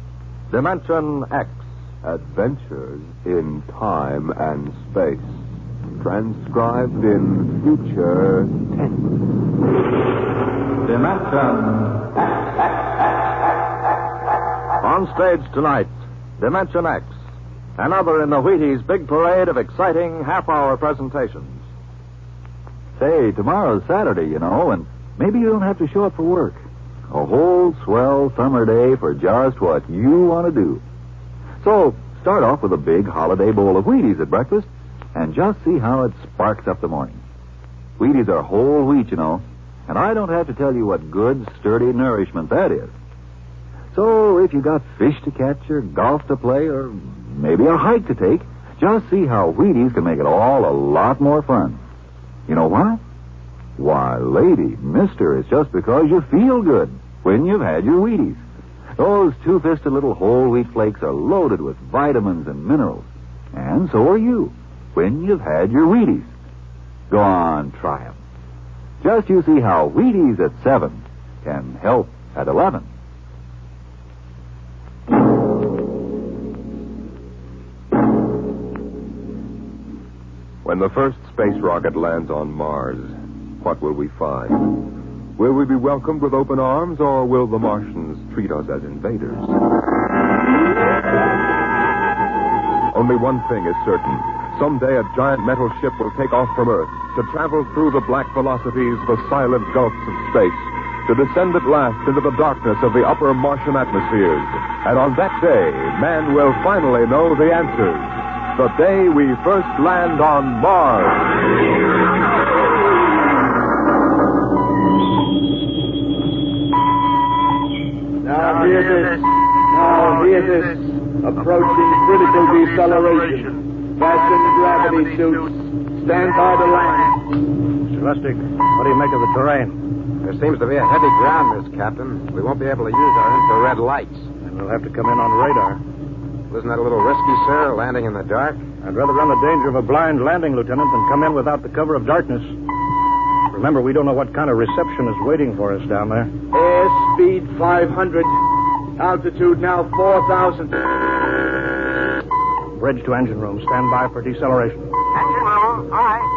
Dimension X. Adventures in Time and Space. Transcribed in future tense. Dimension X. On stage tonight, Dimension X. Another in the Wheaties big parade of exciting half hour presentations. Say, tomorrow's Saturday, you know, and maybe you don't have to show up for work. A whole swell summer day for just what you want to do. So, start off with a big holiday bowl of Wheaties at breakfast and just see how it sparks up the morning. Wheaties are whole wheat, you know, and I don't have to tell you what good, sturdy nourishment that is. So, if you got fish to catch or golf to play or maybe a hike to take, just see how Wheaties can make it all a lot more fun. You know why? Why, lady, mister, it's just because you feel good when you've had your Wheaties. Those two fisted little whole wheat flakes are loaded with vitamins and minerals. And so are you when you've had your Wheaties. Go on, try 'em. Just you see how Wheaties at 7 can help at 11. When the first space rocket lands on Mars, what will we find? Will we be welcomed with open arms, or will the Martians treat us as invaders? Only one thing is certain. Someday a giant metal ship will take off from Earth to travel through the black velocities, the silent gulfs of space, to descend at last into the darkness of the upper Martian atmospheres. And on that day, man will finally know the answers. The day we first land on Mars. Now hear this. Now hear this. Approaching critical deceleration. Fasten gravity suits. Stand by the line. Lustig, what do you make of the terrain? There seems to be a heavy ground, Miss Captain. We won't be able to use our infrared lights. And we'll have to come in on radar. Isn't that a little risky, sir, landing in the dark? I'd rather run the danger of a blind landing, Lieutenant, than come in without the cover of darkness. Remember, we don't know what kind of reception is waiting for us down there. Air speed 500. Altitude now 4,000. Bridge to engine room. Stand by for deceleration. Engine room. All right.